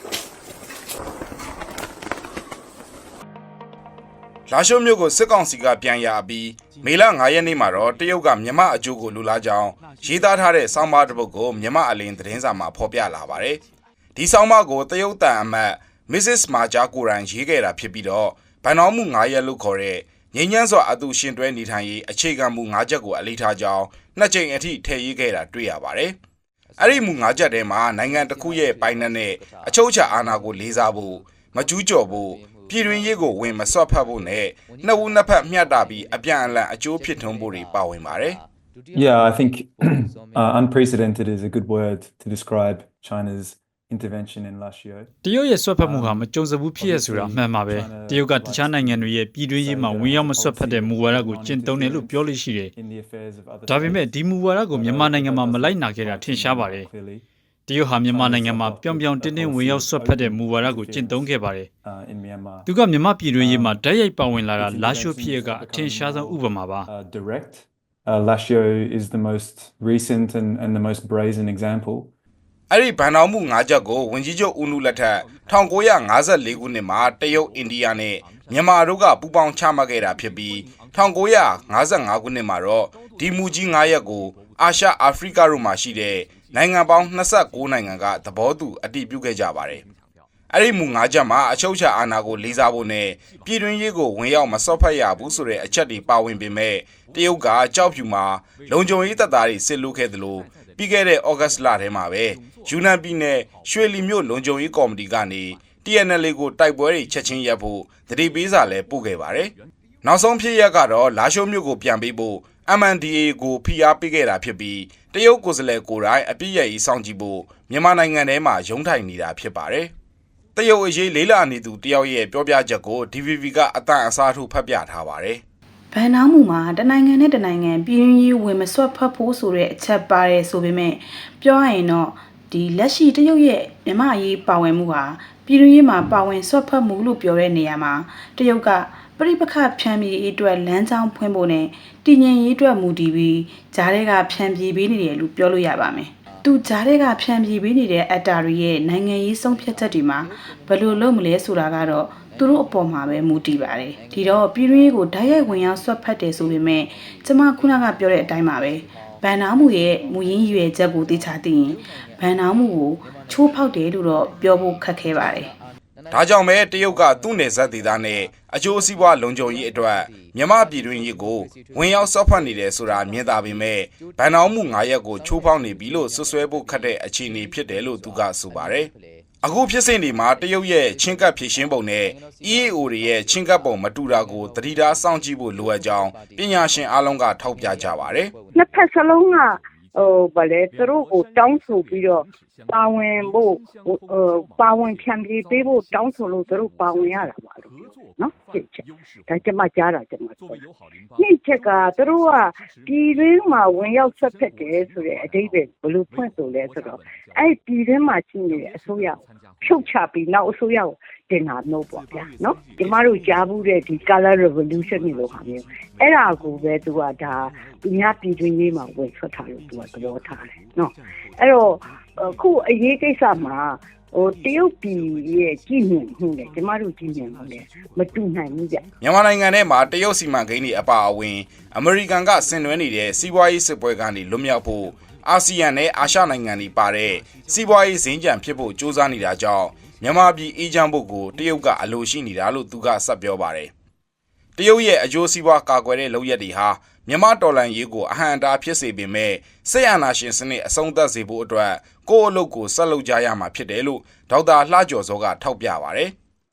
လာရှိုးမြို့ကိုစစ်ကောင်စီကပြန်ရပြီးမေလ9ရက်နေ့မှာတော့တရုတ်ကမြမအကျိုးကိုလူလာကြောင်းရေးသားထားတဲ့စောင်းပါတစ်ပုဒ်ကိုမြမအလင်းသတင်းစာမှာဖော်ပြလာပါတယ်။ ဒီစောင်းပါကိုတရုတ်တန်အမတ် Mrs. မာဂျာကိုရန်ရေးခဲ့တာဖြစ်ပြီးတော့ဗန်တော်မှု9ရက်လို့ခေါ်တဲ့ငြိမ်းချမ်းစွာအတူရှင်တွဲနေထိုင်ရေးအခြေခံမူ9ချက်ကိုအလေးထားကြောင်းနှစ်ကြိမ်အထိထည့်ရေးခဲ့တာတွေ့ရပါတယ်။အဲ့ဒီမူ9ချက်ထဲမှာနိုင်ငံတစ်ခုရဲ့ပိုင်နယ်နဲ့အချုပ်အခြာအာဏာကိုလေးစားဖို့မကျူးကျော်ဖို့ပြည်တွင်းရေးကိုဝင်မစွတ်ဖက်ဖို့နဲ့နှစ်ဦးနှစ်ဖက်မျှတပြီးအပြန်အလှန်အကျိုးဖြစ်ထွန်းဖို့တွေပါဝင်ပါတယ် Yeah, I think uh, unprecedented is a good word to describe China's intervention in Lashio. တရုတ်ရဲ့ဆွတ်ဖက်မှုဟာမကြုံစဘူးဖြစ်ရဆိုတာအမှန်ပါပဲတရုတ်ကတခြားနိုင်ငံတွေရဲ့ပြည်တွင်းရေးမှာဝင်ရောက်မဆွတ်ဖက်တဲ့မူဝါဒကိုကျင့်သုံးတယ်လို့ပြောလို့ရှိတယ် in the affairs of other ဒါပေမဲ့ states. ဒီမူဝါဒကိုမြန်မာနိုင်ငံမှာမလိုက်နာခဲ့တာထင်ရှားပါတယ် clearly တရုတ်ဟာမြန်မာနိုင်ငံမှာပြောင်ပြောင်တင်းတင်းဝင်ရောက်ဆွတ်ဖက်တဲ့မူဝါဒကိုကျင့်သုံးခဲ့ပါတယ် uh, in Myanmar. သူကမြန်မာပြည်တွင်းရေးမှာတိုက်ရိုက်ပါဝင်လာတာလာရှိုးဖြစ်ရကအထင်ရှားဆုံးဥပမာပါ Uh, direct. Uh, Lashio is the most recent and, and the most brazen example. အဲ့ဒီဗန်တော်မှု၅ချက်ကိုဝင်ကြီးချုပ်ဦးနုလက်ထက်1954ခုနှစ်မှာတရုတ်အိန္ဒိယနဲ့မြန်မာတို့ကပူးပေါင်းချမှတ်ခဲ့တာဖြစ်ပြီး1955ခုနှစ်မှာတော့ဒီမူကြီး9ရက်ကိုအာရှအာဖရိကတို့မှာရှိတဲ့နိုင်ငံပေါင်း29နိုင်ငံကသဘောတူအတည်ပြုခဲ့ကြပါတယ်။ အဲ့ဒီမူ၅ချက်မှာအချုပ်အခြာအာဏာကိုလေးစားဖို့နဲ့ပြည်တွင်းရေးကိုဝင်ရောက်မစော့ဖက်ရဘူးဆိုတဲ့အချက်တွေပါဝင်ပေမဲ့တရုတ်ကကြောက်ဖြူမှာလုံခြုံရေးတပ်သားတွေစစ်လူခဲ့သလိုပြီးခဲ့တဲ့ဩဂတ်စ်လထဲမှာပဲယူနန်ပြည်နယ်ရွှေလီမြို့လုံခြုံရေးကော်မတီကနေ TNL ကိုတိုက်ပွဲတွေချက်ချင်းရပ်ဖို့တတိပေးစာလည်းပို့ခဲ့ပါတယ်။နောက်ဆုံးဖြစ်ရက်ကတော့လာရှိုးမြို့ကိုပြန်ပေးဖို့ MNDAA ကိုဖိအားပေးခဲ့တာဖြစ်ပြီးတရုတ်ကိုယ်စားလှယ်ကိုယ်တိုင်အပြစ်ရည်စောင့်ကြည့်ဖို့မြန်မာနိုင်ငံထဲမှာရုံးထိုင်နေတာဖြစ်ပါတယ်။ တရုတ်အရေးလေးလာနေသူတယောက်ရဲ့ပြောပြချက်ကို DVB ကအတန်အစားထိုးဖတ်ပြထားပါတယ်။ဗန်နောင်းမှုမှာတနိုင်ငံနဲ့တနိုင်ငံပြည်ရင်းရေးဝင်မဆွတ်ဖက်ဖို့ဆိုတဲ့အချက်ပါတယ်ဆိုပေမဲ့ပြောရရင်တော့ဒီလက်ရှိတရုတ်ရဲ့မြမအရေးပါဝင်မှုဟာပြည်ရင်းရေးမှာပါဝင်ဆွတ်ဖက်မှုလို့ပြောတဲ့နေရာမှာတရုတ်ကပြိပခဖြန့်ပြေးရေးအတွက်လမ်းကြောင်းဖွင့်ဖို့နဲ့တည်ငြိမ်ရေးအတွက်မူတည်ပြီးဂျားတွေကဖြန့်ပြေးပေးနေတယ်လို့ပြောလို့ရပါမယ်။ သူဂျားတွေကဖြန့်ပြေးပေးနေတဲ့အက်တာတွေရဲ့နိုင်ငံရေးဆုံးဖြတ်ချက်တွေမှာဘယ်လိုလုပ်မလဲဆိုတာကတော့သူတို့အပေါ်မှာပဲမူတည်ပါတယ်။ဒီတော့ပြည်တွင်းရေးကိုဓာတ်ရိုက်ဝင်ရောက်ဆွတ်ဖက်တယ်ဆိုပေမဲ့ကျမခုနကပြောတဲ့အတိုင်းပါပဲ။ဗန်နာမှုရဲ့မူရင်းရွယ်ချက်ကိုသိချသိရင်ဗန်နာမှုကိုချိုးဖောက်တယ်လို့တော့ပြောဖို့ခက်ခဲပါတယ်။ ဒါကြောင့်ပဲတရုတ်ကသူ့နယ်စပ်ဒေသနဲ့အကျိုးစီးပွားလုံခြုံရေးအတွက်မြန်မာပြည်တွင်းရေးကိုဝင်ရောက်ဆော့ဖက်နေတယ်ဆိုတာမြင်သာပေမဲ့ဗန်အောင်မှု9ရက်ကိုချိုးဖောက်နေပြီလို့ဆွဆွဲဖို့ခတ်တဲ့အခြေအနေဖြစ်တယ်လို့သူကဆိုပါတယ်။အခုဖြစ်စဉ်ဒီမှာတရုတ်ရဲ့ချင်းကပ်ဖြည့်ရှင်းပုံနဲ့ EAO တွေရဲ့ချင်းကပ်ပုံမတူတာကိုတတိထားစောင့်ကြည့်ဖို့လိုအပ်ကြောင်းပညာရှင်အလုံးကထောက်ပြကြပါတယ်။နှစ်ဖက်စလုံးက ဟိုဗလဲသူတို့ကိုတောင်းဆိုပြီးတော့ပါဝင်ဖို့ဟိုဟိုပါဝင်ဖြန့်ပြေးပေးဖို့တောင်းဆိုလို့သူတို့ပါဝင်ရတာပါလို့ နော်ဖြစ်ချက်ဒါကျမကြားတာကျမပြောတာနှစ်ချက်ကသူတို့ကပြည်ရင်းမှာဝင်ရောက်ဆက်ဖက်တယ်ဆိုတဲ့အတိတ်ပဲဘယ်လိုဖွင့်ဆိုလဲဆိုတော့အဲ့ပြည်ရင်းမှာရှိနေတဲ့အစိုးရဖြုတ်ချပြီးနောက်အစိုးရကိုတင်တာမျိုးပေါ့ဗျာနော်ကျမတို့ကြားဘူးတဲ့ဒီ color revolution မျိုးဟာမျိုးအဲ့ဒါကိုပဲသူကဒါသူများပြည်တွင်းရေးမှာဝင်ထွက်ထားလို့သူကသဘောထားတယ်နော်အဲ့တော့အခုအရေးကိစ္စမှာ ဟိုတရုတ်ပြည်ရဲ့ကြည်မြင်မှုနဲ့ကျမတို့ကြည်မြင်မှုနဲ့မတူနိုင်ဘူးဗျမြန်မာနိုင်ငံထဲမှာတရုတ်စီမံကိန်းတွေအပါအဝင် အမေရိကန်ကဆင်နွှဲနေတဲ့စီးပွားရေးစစ်ပွဲကနေလွတ်မြောက်ဖို့အာဆီယံနဲ့အာရှနိုင်ငံတွေပါတဲ့စီးပွားရေးဇင်းကြံဖြစ်ဖို့စ조사နေတာကြောင့်မြန်မာပြည်အေးချမ်းဖို့ကိုတရုတ်ကအလိုရှိနေတာလို့သူကဆက်ပြောပါတယ် တရုတ်ရဲ့အကျိုးစီးပွားကာကွယ်တဲ့လုပ်ရက်တွေဟာမြန်မာတော်လန်ရေးကိုအဟံအတားဖြစ်စေပေမဲ့စစ်အာဏာရှင်စနစ်အဆုံးသတ်စေဖို့အတွက်ကိုယ့်အလုပ်ကိုဆက်လုပ်ကြရမှာဖြစ်တယ်လို့ဒေါက်တာလှကျော်စောကထောက်ပြပါတယ်